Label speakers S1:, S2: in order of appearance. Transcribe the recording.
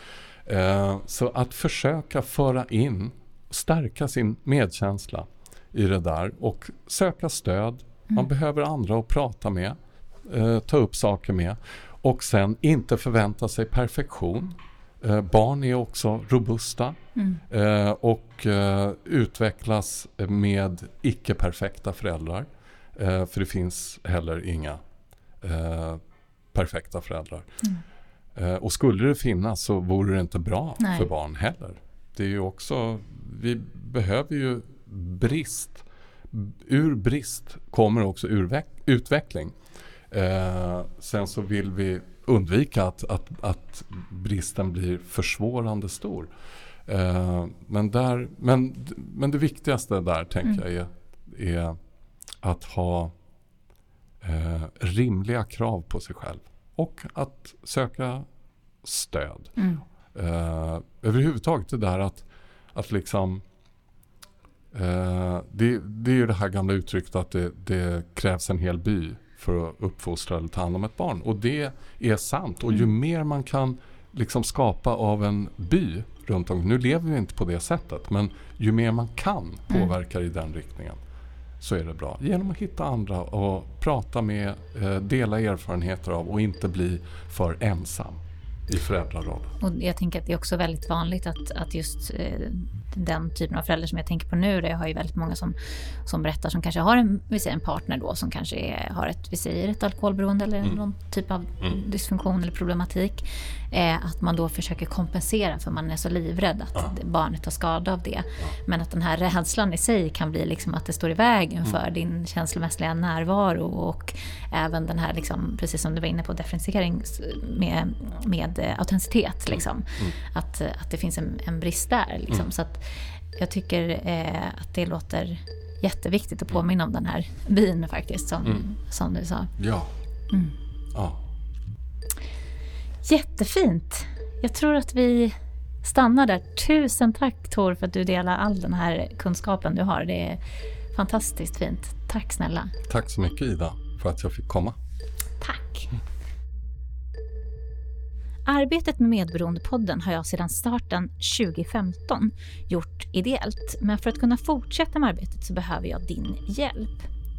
S1: Eh, så att försöka föra in, stärka sin medkänsla i det där och söka stöd. Man mm. behöver andra att prata med, eh, ta upp saker med och sen inte förvänta sig perfektion. Eh, barn är också robusta mm. eh, och eh, utvecklas med icke-perfekta föräldrar. För det finns heller inga perfekta föräldrar. Mm. Och skulle det finnas så vore det inte bra Nej. för barn heller. Det är ju också, vi behöver ju brist. Ur brist kommer också utveckling. sen så vill vi undvika att, att, att bristen blir försvårande stor. Eh, men, där, men, men det viktigaste där tänker mm. jag är, är att ha eh, rimliga krav på sig själv och att söka stöd. Mm. Eh, överhuvudtaget det där att, att liksom eh, det, det är ju det här gamla uttrycket att det, det krävs en hel by för att uppfostra eller ta hand om ett barn. Och det är sant. Och ju mm. mer man kan liksom skapa av en by runt om. Nu lever vi inte på det sättet. Men ju mer man kan mm. påverka i den riktningen så är det bra. Genom att hitta andra och prata med, eh, dela erfarenheter av och inte bli för ensam i föräldrarollen.
S2: Och jag tänker att det är också väldigt vanligt att, att just eh, den typen av föräldrar som jag tänker på nu, där jag har ju väldigt många som, som berättar som kanske har en, vi säger en partner då som kanske är, har ett, vi säger ett alkoholberoende eller mm. någon typ av mm. dysfunktion eller problematik. Eh, att man då försöker kompensera för man är så livrädd att ja. barnet tar skada av det. Ja. Men att den här rädslan i sig kan bli liksom att det står i vägen mm. för din känslomässiga närvaro och även den här, liksom, precis som du var inne på, differentiering med, med autenticitet. Liksom. Mm. Att, att det finns en, en brist där. Liksom. Mm. Så att, jag tycker eh, att det låter jätteviktigt att påminna om den här byn faktiskt, som, mm. som du sa.
S1: Ja. Mm. ja.
S2: Jättefint. Jag tror att vi stannar där. Tusen tack Tor för att du delar all den här kunskapen du har. Det är fantastiskt fint. Tack snälla.
S1: Tack så mycket Ida för att jag fick komma.
S2: Tack. Arbetet med Medberoendepodden har jag sedan starten 2015 gjort ideellt, men för att kunna fortsätta med arbetet så behöver jag din hjälp.